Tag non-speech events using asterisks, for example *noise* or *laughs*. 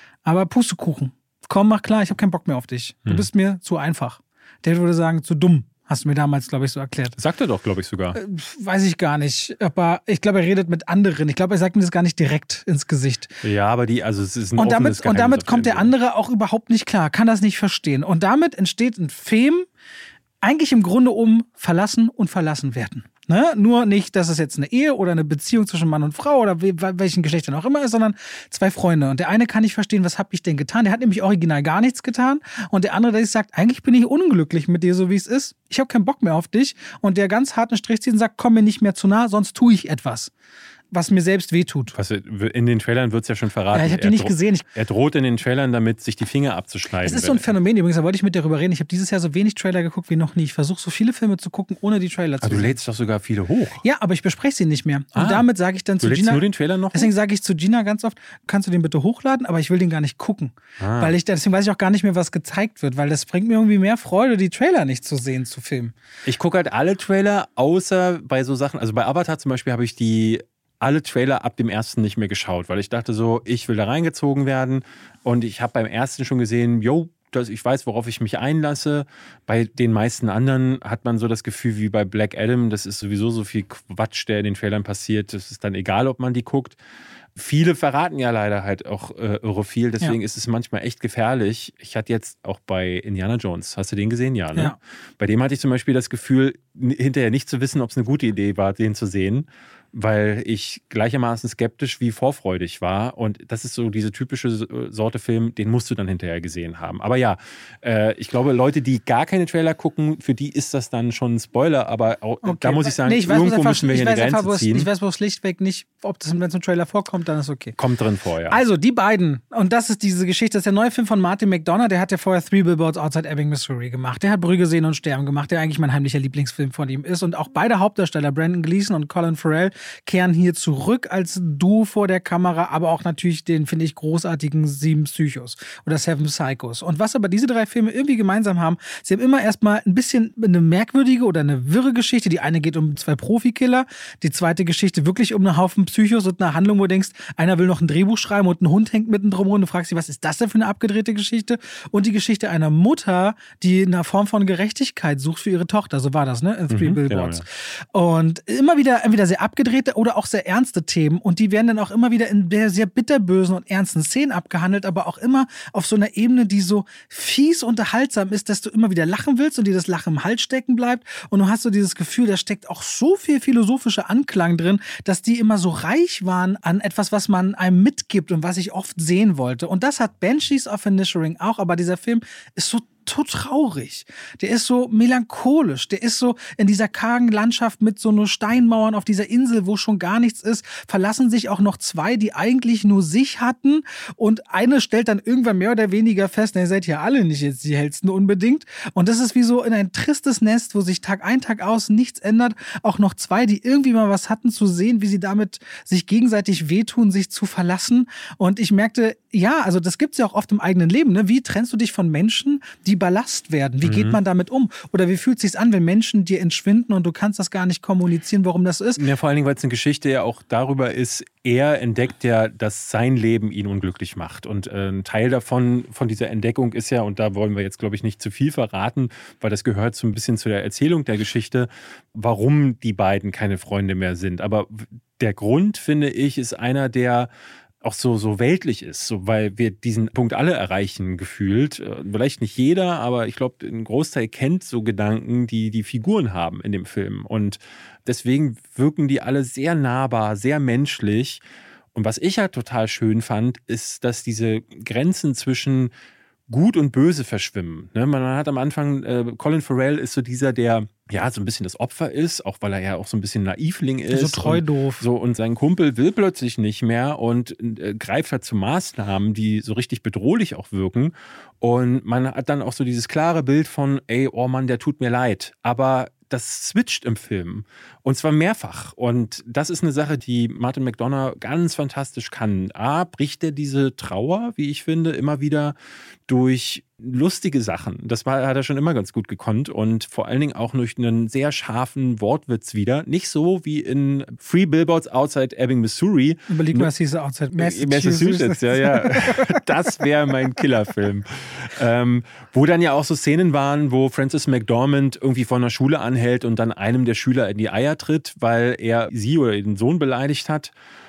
Aber Pustekuchen. Komm, mach klar, ich habe keinen Bock mehr auf dich. Du bist mir zu einfach. Der würde sagen, zu dumm. Hast du mir damals, glaube ich, so erklärt. Sagt er doch, glaube ich sogar. Weiß ich gar nicht. Aber ich glaube, er redet mit anderen. Ich glaube, er sagt mir das gar nicht direkt ins Gesicht. ja, aber die, also es ist ein Und damit, und damit kommt der andere auch überhaupt nicht klar, kann das nicht verstehen. Und damit entsteht ein Film, eigentlich im Grunde um verlassen und verlassen werden. Ne? Nur nicht, dass es jetzt eine Ehe oder eine Beziehung zwischen Mann und Frau oder we- welchen Geschlechtern auch immer ist, sondern zwei Freunde. Und der eine kann nicht verstehen, was habe ich denn getan? Der hat nämlich original gar nichts getan. Und der andere, der sich sagt, eigentlich bin ich unglücklich mit dir, so wie es ist. Ich habe keinen Bock mehr auf dich. Und der ganz harten Strich zieht und sagt, komm mir nicht mehr zu nah, sonst tue ich etwas. Was mir selbst wehtut. Was, in den Trailern wird es ja schon verraten. Ja, ich habe die nicht gesehen. Ich, er droht in den Trailern damit, sich die Finger abzuschneiden. Das ist so ein Phänomen übrigens, da wollte ich mit dir darüber reden. Ich habe dieses Jahr so wenig Trailer geguckt wie noch nie. Ich versuche so viele Filme zu gucken, ohne die Trailer zu aber sehen. du lädst doch sogar viele hoch. Ja, aber ich bespreche sie nicht mehr. Und Ah. damit sage ich dann Du zu lädst Gina. nur den Trailer noch? Deswegen sage ich zu Gina ganz oft, kannst du den bitte hochladen, aber ich will den gar nicht gucken. Ah. Weil ich, deswegen weiß ich auch gar nicht mehr, was gezeigt wird, weil das bringt mir irgendwie mehr Freude, die Trailer nicht zu sehen, zu filmen. Ich gucke halt alle Trailer, außer bei so Sachen, also bei Avatar zum Beispiel habe ich die alle Trailer ab dem ersten nicht mehr geschaut, weil ich dachte so, ich will da reingezogen werden und ich habe beim ersten schon gesehen, yo, das, ich weiß, worauf ich mich einlasse. Bei den meisten anderen hat man so das Gefühl wie bei Black Adam, das ist sowieso so viel Quatsch, der in den Trailern passiert, das ist dann egal, ob man die guckt. Viele verraten ja leider halt auch äh, irre viel, deswegen ist es manchmal echt gefährlich. Ich hatte jetzt auch bei Indiana Jones, hast du den gesehen? Ja, ne? Ja. Bei dem hatte ich zum Beispiel das Gefühl, hinterher nicht zu wissen, ob es eine gute Idee war, den zu sehen, weil ich gleichermaßen skeptisch wie vorfreudig war. Und das ist so diese typische äh, Sorte Film, den musst du dann hinterher gesehen haben. Aber ja, äh, ich glaube, Leute, die gar keine Trailer gucken, für die ist das dann schon ein Spoiler. Aber auch, Okay. da muss ich sagen, Nee, ich weiß, irgendwo einfach, müssen wir hier eine einfach, Grenze es, ziehen. ich weiß, es schlichtweg nicht, ob das wenn es im Trailer vorkommt, dann ist okay. Kommt drin vor, ja. Also, die beiden, und das ist diese Geschichte, das ist der neue Film von Martin McDonough, der hat ja vorher Three Billboards Outside Ebbing, Missouri gemacht. Der hat Brügge sehen und sterben gemacht, der eigentlich mein heimlicher Lieblingsfilm von ihm ist. Und auch beide Hauptdarsteller, Brandon Gleason und Colin Farrell, kehren hier zurück als Duo vor der Kamera, aber auch natürlich den, finde ich, großartigen Sieben Psychos oder Seven Psychos. Und was aber diese drei Filme irgendwie gemeinsam haben, sie haben immer erstmal ein bisschen eine merkwürdige oder eine wirre Geschichte. Die eine geht um zwei Profikiller, die zweite Geschichte wirklich um einen Haufen Psychos und eine Handlung, wo du denkst, einer will noch ein Drehbuch schreiben und ein Hund hängt mittendrum und du fragst dich, was ist das denn für eine abgedrehte Geschichte? Und die Geschichte einer Mutter, die eine Form von Gerechtigkeit sucht für ihre Tochter. So war das, ne? In Three Mhm, Billboards. Und immer wieder entweder sehr abgedrehte oder auch sehr ernste Themen. Und die werden dann auch immer wieder in sehr, sehr bitterbösen und ernsten Szenen abgehandelt, aber auch immer auf so einer Ebene, die so fies unterhaltsam ist, dass du immer wieder lachen willst und dir das Lachen im Hals stecken bleibt. Und du hast so dieses Gefühl, da steckt auch so viel philosophischer Anklang drin, dass die immer so reich waren an etwas, was man einem mitgibt und was ich oft sehen wollte. Und das hat Banshees of Inisherin auch, aber dieser Film ist so so traurig. Der ist so melancholisch. Der ist so in dieser kargen Landschaft mit so nur Steinmauern auf dieser Insel, wo schon gar nichts ist, verlassen sich auch noch zwei, die eigentlich nur sich hatten. Und eine stellt dann irgendwann mehr oder weniger fest, ihr seid ja alle nicht jetzt die hellsten unbedingt. Und das ist wie so in ein tristes Nest, wo sich Tag ein, Tag aus nichts ändert. Auch noch zwei, die irgendwie mal was hatten zu sehen, wie sie damit sich gegenseitig wehtun, sich zu verlassen. Und ich merkte, ja, also das gibt's ja auch oft im eigenen Leben. Ne? Wie trennst du dich von Menschen, die Ballast werden? Wie geht man damit um? Oder wie fühlt sich's an, wenn Menschen dir entschwinden und du kannst das gar nicht kommunizieren, warum das ist? Ja, vor allen Dingen, weil es eine Geschichte ja auch darüber ist, er entdeckt ja, dass sein Leben ihn unglücklich macht. Und äh, ein Teil davon, von dieser Entdeckung ist ja, und da wollen wir jetzt, glaube ich, nicht zu viel verraten, weil das gehört so ein bisschen zu der Erzählung der Geschichte, warum die beiden keine Freunde mehr sind. Aber der Grund, finde ich, ist einer, der auch so, so weltlich ist, so, weil wir diesen Punkt alle erreichen gefühlt. Äh, Vielleicht nicht jeder, aber ich glaube, ein Großteil kennt so Gedanken, die die Figuren haben in dem Film. Und deswegen wirken die alle sehr nahbar, sehr menschlich. Und was ich halt total schön fand, ist, dass diese Grenzen zwischen Gut und Böse verschwimmen. Ne? Man hat am Anfang, äh, Colin Farrell ist so dieser, der ja so ein bisschen das Opfer ist, auch weil er ja auch so ein bisschen Naivling ist. So treu und, doof. So, und sein Kumpel will plötzlich nicht mehr und äh, greift halt zu Maßnahmen, die so richtig bedrohlich auch wirken. Und man hat dann auch so dieses klare Bild von, ey, oh Mann, der tut mir leid. Aber das switcht im Film. Und zwar mehrfach. Und das ist eine Sache, die Martin McDonough ganz fantastisch kann. A, bricht er diese Trauer, wie ich finde, immer wieder durch lustige Sachen. Das war, hat er schon immer ganz gut gekonnt und vor allen Dingen auch durch einen sehr scharfen Wortwitz wieder. Nicht so wie in Free Billboards Outside Ebbing, Missouri. Überleg mal, was hieß outside Massachusetts, ja, ja. *laughs* Das wäre mein Killerfilm. Ähm, wo dann ja auch so Szenen waren, wo Francis McDormand irgendwie von der Schule anhält und dann einem der Schüler in die Eier tritt, weil er sie oder den Sohn beleidigt hat.